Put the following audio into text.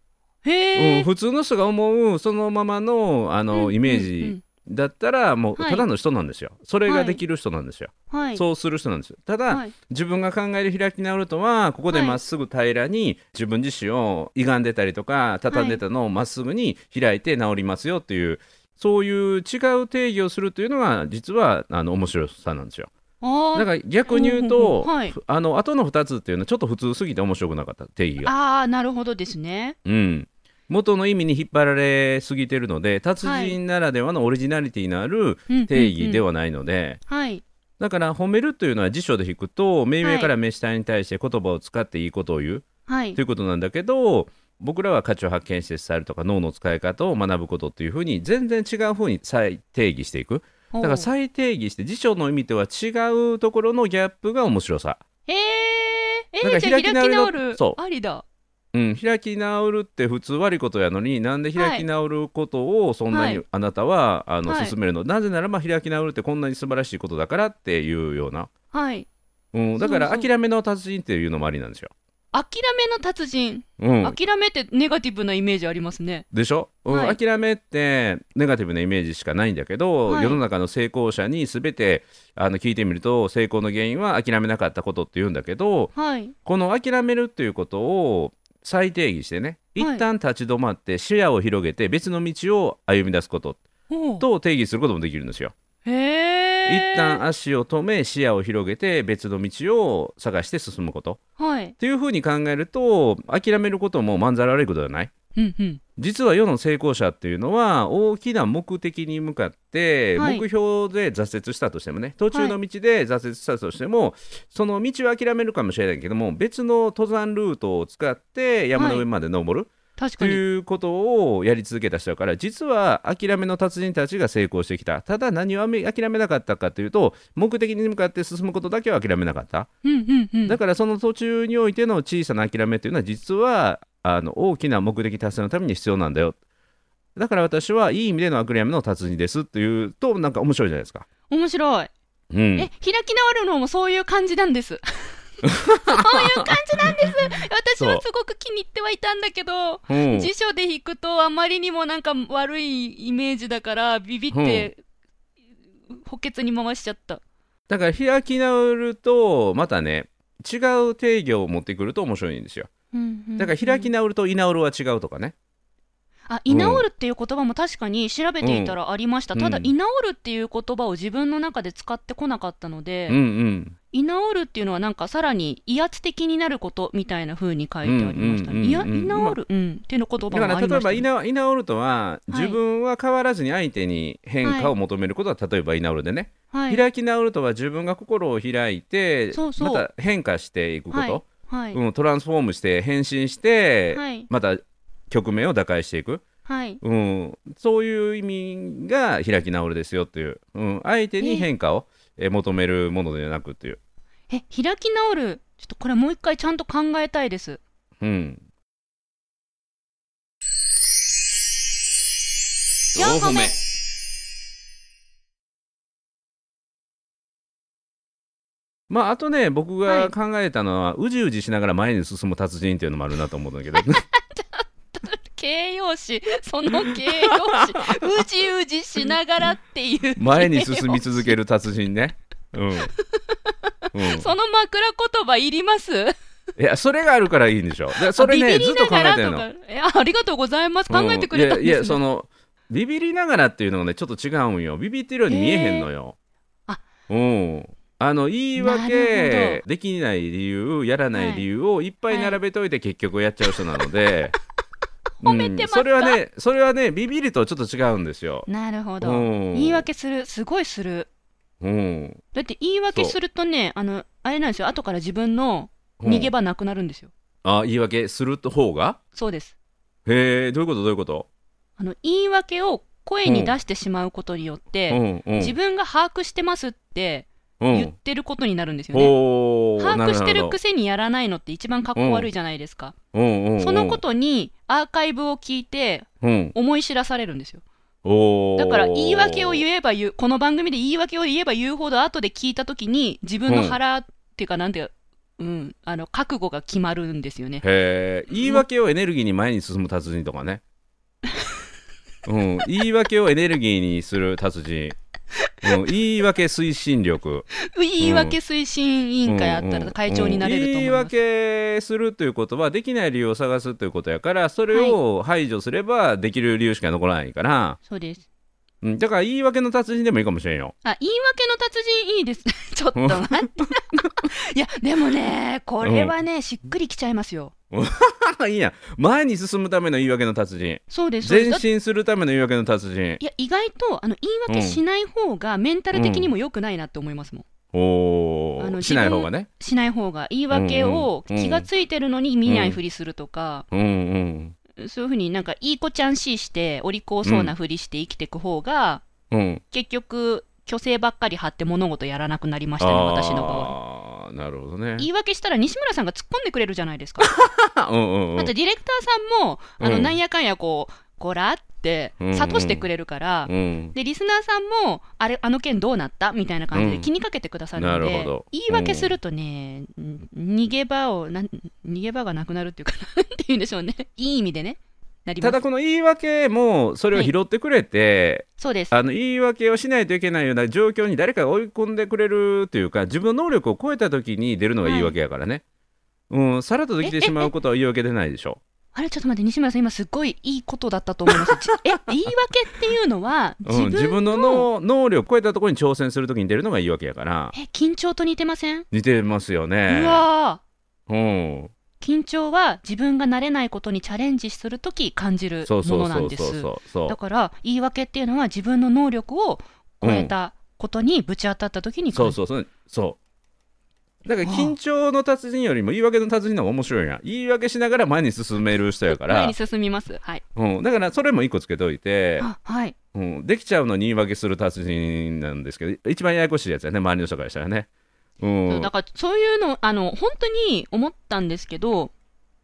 へえ、うん、普通の人が思うそのままのあの、イメージだったらもうはいただの人なんですよ。それができる人なんですよ。うんうんはい、そうする人なんですよ。ただ、はい自分が考える開き直るとはここではいまっすぐ平らに自分自身を歪んでたりとか畳んでたのをまっすぐに開いて治りますよっていう、そういう違う定義をするというのが実はあの面白さなんですよ。あだーから逆に言うほうほと、うほうはいあの後の2つっていうのはちょっと普通すぎて面白くなかった定義が。あーなるほどですね。うん元の意味に引っ張られすぎてるので達人ならではのオリジナリティのある定義では、はないので、はいだから褒めるというのは辞書で引くと命名から名詞体に対して言葉を使っていいことを言う、はいということなんだけど僕らは価値を発見して伝えるとか脳の使い方を学ぶことっていうふうに全然違うふうに再定義していくだからおう再定義して辞書の意味とは違うところのギャップが面白さ、へーえだからー、じゃあ開開き直きりの直るそうありだ。うん、開き直るって普通悪いことやのになんで開き直ることをそんなはにあなたは、あのはい進めるの、なぜならば開き直るってこんなに素晴らしいことだからっていうような、はいうん、だからそうそう諦めの達人っていうのもありなんですよ。諦めの達人。うん、諦めってネガティブなイメージありますね。でしょ、うんはい諦めってネガティブなイメージしかないんだけど、はい世の中の成功者に全てあの聞いてみると成功の原因は諦めなかったことって言うんだけどはい。この諦めるっていうことを再定義してね一はい旦立ち止まって視野を広げて別の道を歩み出すことほう。と定義することもできるんですよ。へえ。一旦。足を止め視野を広げて別の道を探して進むことっはい。ていうふうに考えると諦めることもまんざら悪いことではない。うんうん実は世の成功者っていうのは大きな目的に向かってはい目標で挫折したとしてもね、途中の道で挫折したとしても、その道は諦めるかもしれないけども別の登山ルートを使って山の上まで登る確とかにいうことをやり続けた人だから実は諦めの達人たちが成功してきたただ何を諦めなかったかというと目的に向かって進むことだけは諦めなかったうんうんうんだからその途中においての小さな諦めというのは実はあの大きな目的達成のために必要なんだよだから私はいい意味での諦めの達人ですというとなんか面白いじゃないですか。面白い、うん、え開き直るのもそういう感じなんです そういう感じなんです私はすごく気に入ってはいたんだけどうん辞書で引くとあまりにもなんか悪いイメージだからビビって補欠に回しちゃっただから開き直るとまたね違う定義を持ってくると面白いんですよ。だから開き直ると居直るは違うとかね。あ居直るっていう言葉も確かに調べていたらありました、うんただうん居直るっていう言葉を自分の中で使ってこなかったので、うんうん居直るっていうのはなんかさらに威圧的になることみたいな風に書いてありましたうんうんうんうんねいや居直る、うん、っていう言葉だもかありまらした、ね、例えば居直居直るとは、い自分は変わらずに相手に変化を求めることは、例えば居直るでね、はい、開き直るとは自分が心を開いてそうそうまた変化していくこと、はいはい、うん、トランスフォームして変身して、はいまた局面を打開していく、はいうん、そういう意味が開き直るですよっていう、うん、相手に変化を、えー求めるものではなくっていう、え開き直るちょっとこれもう一回ちゃんと考えたいですうん、 4個目まあ、あとね僕はがい考えたのは、うじうじしながら前に進む達人っていうのもあるなと思うんだけど 形容詞 その 形容詞うじうじしながらっていう前に進み続けるる達人ね。うんうん、 その枕言葉いりますいやそれがあるからいいんでしょだからそれねビビずっりなと考がらえてるの。とかえあありがとうございます。考えてくれたんうです、ねんいやいやそのビビりながらっていうのがねちょっと違うんよビビってるように見えへんのよ、へーあうんあの言いなる訳できない理由やらない理由をいっぱい並べといて結局やっちゃう人なので、褒めてますかうんそれはねそれはねビビりとちょっと違うんですよ、なるほうど、ん、言い訳する、すごいする。うんだって言い訳するとね、あの、あれなんですよ。後から自分の逃げ場場なくなるんですよ。あ言い訳する方がそうです。へえどういうことどういうこと、あの、言い訳を声に出してしまうことによっうて、んうん、自分が把握してますって分言ってることになるんですよね。おー把握してなるほどくせにやらないのって一番かっこ悪いじゃないですか。うんうんうんそのことにアーカイブを聞いてうん思い知らされるんですよ。おーだから言い訳を言えば言う、この番組で言い訳を言えば言うほど、後で聞いたときに、自分の腹、っていうか、なんていうか、うん、あの覚悟が決まるんですよね。へえ言い訳をエネルギーに前に進む達人とかね。 うん、言い訳をエネルギーにする達人。うん、言い訳推進力。言い訳推進委員会あったうんうらん会長になれると思いうんます。言い訳するということは、できない理由を探すということやから、それを排除すればできる理由しか残らないから、そうです。うん、だから言い訳の達人でもいいかもしれんよ。 あ、言い訳の達人いいです。 ちょっと待って。いや、でもね、これはね、しっくりきちゃいますよ。いいやん、前に進むための言い訳の達人。そうです。そうで前すだって進するための言い訳の達人。いや、意外とあの言い訳しない方がメンタル的にも良くないなって思いますもん。おあー、のしない方がね。しない方が言い訳をうんうん気がついてるのに見ないふりするとか、うんうん。そういうふうになんかいい子ちゃんしいしてお利口そうなふりして生きていく方が、うん。結局虚勢ばっかり張って物事やらなくなりましたね私の場合あーなるほどね。言い訳したら西村さんが突っ込んでくれるじゃないですかうんうんうんあとディレクターさんもあの、うんなんやかんやこうこらってうんうん諭してくれるから、うんでリスナーさんもあれあの件どうなったみたいな感じで気にかけてくださるのうんなるで、ほど言い訳するとね、ん逃げ場をなん逃げ場がなくなるっていうかなんて言うんでしょうねいい意味でねなりまただすこの言い訳もそれを拾ってくれて、そうですあの言い訳をしないといけないような状況に誰かが追い込んでくれるというか自分の能力を超えた時に出るのが言い訳やからね、うん、さらっとできてしまうことは言い訳でないでしょあれちょっと待って西村さん今すっごいいいことだったと思います ちえ言い訳っていうのはう、ん、自自分分の,、の能能力を超えたところに挑戦する時に出るのが言い訳やからえ緊張と似てません、似てますよねうわうん、緊張は自分が慣れないことにチャレンジするとき感じるそうもそのうなそんうですそうそうそうだから言い訳っていうのは自分の能力を超えたことにぶち当たったときにそ感うじる、そうそうそうだから緊張の達人よりも言い訳の達人の方が面白いやん言い訳しながら前に進める人やか前らに、進みますはいうん、だからそれも一個つけといて、あはいうん、できちゃうのに言い訳する達人なんですけど一番ややこしいやつやね周りの人からしたらねうんそうだからそういうのあの本当に思ったんですけど